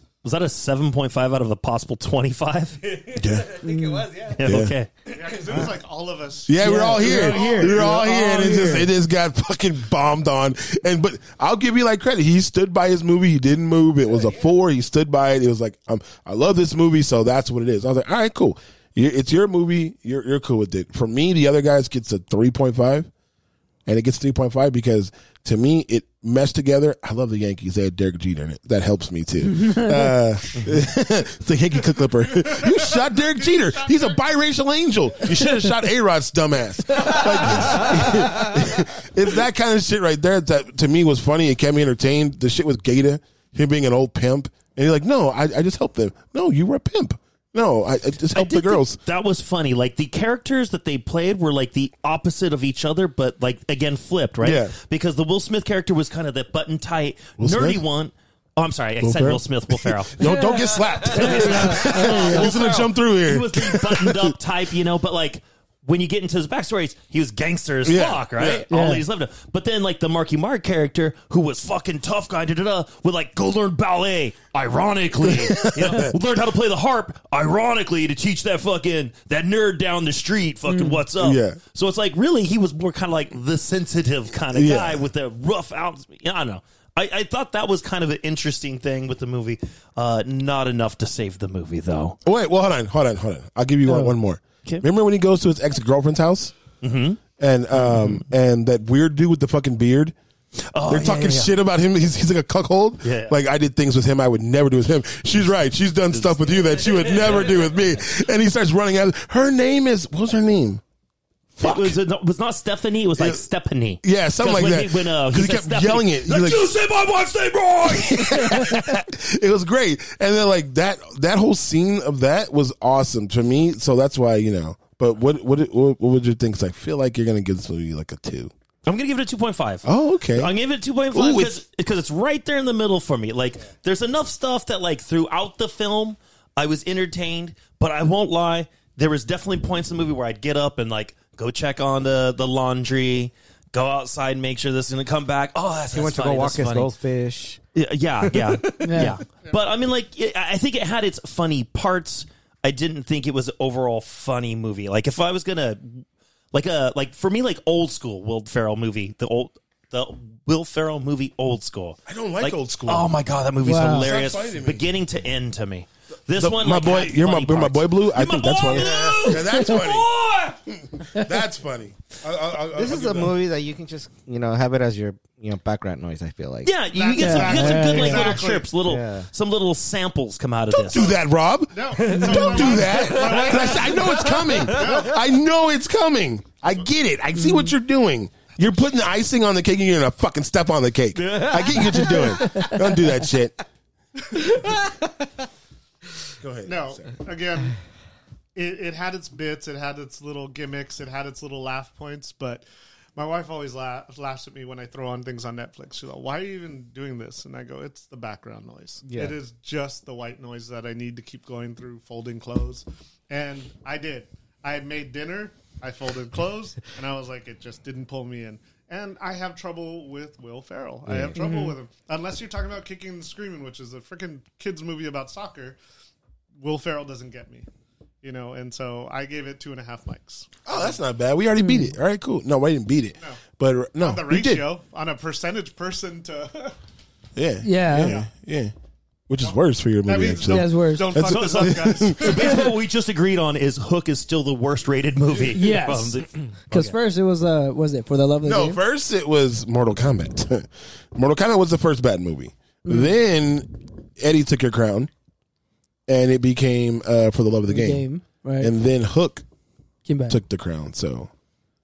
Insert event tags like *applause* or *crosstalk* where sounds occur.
Was that a 7.5 out of a possible 25? Yeah, yeah Okay. Yeah, 'cause it was like all of us. Uh. Yeah, we're all here. We're all here, We're and it all just here. it just got fucking bombed on. And but I'll give you like credit. He stood by his movie. He didn't move. It was a four. He stood by it. It was like um, I love this movie, so that's what it is. I was like, all right, cool. You- It's your movie. You're you're cool with it. For me, the other guys gets a three point five, and it gets three point five because to me it meshed together. I love the Yankees. They had Derek Jeter in it. That helps me *laughs* too. uh, *laughs* it's the Yankee Cook Clipper. *laughs* You shot Derek Jeter. He's a biracial angel. You should have shot A Rod's dumbass. Like, *laughs* it's, it's that kind of shit right there that to me was funny. It kept me entertained. The shit with Gata, him being an old pimp. And you're like, no, I, I just helped them. No, you were a pimp. No, I, I just helped the did think girls. that was funny. Like the characters that they played were like the opposite of each other, but like again flipped, right? Yeah. Because the Will Smith character was kind of the button tight, Will nerdy Smith? one. Oh, I'm sorry. I said Ferrell? Will Smith. *laughs* Will Ferrell. Don't, don't get *laughs* slapped. He's going to jump through he here. was the *laughs* buttoned up type, you know, but like when you get into his backstories, he was gangster as Yeah, fuck, right? All ladies loved him. But then like the Marky Mark character, who was fucking tough guy, da da da, would like go learn ballet, *laughs* ironically. you know, learn how to play the harp, ironically, to teach that fucking that nerd down the street fucking what's up. Mm. Yeah. So it's like really he was more kind of like the sensitive kind of Yeah. guy with the rough out. I don't know. I, I thought that was kind of an interesting thing with the movie. Uh, not enough to save the movie, though. Oh, Wait, well, hold on, hold on, hold on. I'll give you Oh, one, one more. okay. Remember when he goes to his ex girlfriend's house, mm-hmm. and um, and that weird dude with the fucking beard. Oh, They're yeah, talking yeah, yeah. shit about him. He's, he's like a cuckold. Yeah. Like I did things with him I would never do with him. She's right. She's done stuff with you that she would never do with me. And he starts running out. Her name is what was her name? Fuck. It was, it was not Stephanie. It was like Yeah. Stephanie. Yeah, something 'Cause like when that. He, when, uh, 'Cause he said kept Stephanie, yelling it. He's "Did like- you say my wife's name wrong? *laughs* it was great. And then like that that whole scene of that was awesome to me. So that's why you know. But what what what, what would you think? 'Cause I feel like you're gonna give this movie like a two. I'm gonna give it a 2.5. Oh, okay. I'm giving it two point Ooh, five because it's right there in the middle for me. Like there's enough stuff that like throughout the film I was entertained, but I won't lie, there was definitely points in the movie where I'd get up and like go check on the the laundry, go outside, make sure this is gonna come back. Oh, that's He that's went to funny, go walk that's his funny. goldfish. Yeah, yeah, *laughs* yeah, yeah. But I mean, like, it, I think it had its funny parts. I didn't think it was an overall funny movie. Like, if I was gonna, like, a like for me, like old school Will Ferrell movie, the old. The Will Ferrell movie, old school. I don't like Old School. Oh my god, that movie's Wow. hilarious, Stop fighting me. beginning to end to me. This The- one, my like, boy- had you're my- funny you're my parts. boy, Blue? I You're my think that's boy, funny. Blue! Yeah, that's funny. Boy! That's funny. I, I, I, This is a movie that you can just you know have it as your you know background noise. I feel like Yeah, you, you get some, you get some good like little Exactly. trips, little Yeah. some little samples come out of this. Do that, Rob. No. *laughs* Don't do *laughs* that. 'Cause I, said, I know it's coming. I know it's coming. I get it. I see what you're doing. You're putting the icing on the cake and you're going to fucking step on the cake. I get what you're doing. Don't do that shit. Go ahead. No, Sorry. again, it, it had its bits, it had its little gimmicks, it had its little laugh points, but my wife always laugh, laughs at me when I throw on things on Netflix. She's like, why are you even doing this? And I go, it's the background noise. Yeah. It is just the white noise that I need to keep going through folding clothes. And I did. I made dinner, I folded clothes, and I was like, it just didn't pull me in. And I have trouble with Will Ferrell. I have trouble with him. Unless you're talking about Kicking and Screaming, which is a freaking kids movie about soccer. Will Ferrell doesn't get me, you know, and so I gave it two and a half mics. Oh, that's not bad. We already beat it. All right, cool. No, I didn't beat it. But uh, no, The we did. ratio on a percentage person to *laughs* Yeah. Yeah. Yeah. Yeah. Which is worse for your that movie, means actually. don't, That's worse. That's- Don't fuck *laughs* this up, guys. So basically, what we just agreed on is Hook is still the worst rated movie. Yes. *laughs* From the- Because first it was uh, was it for the love of the No, game? first it was Mortal Kombat. *laughs* Mortal Kombat was the first bad movie. Mm-hmm. Then Eddie took your crown, and it became uh, for the love of the, The game. game, right? And then Hook Came back. took the crown. So,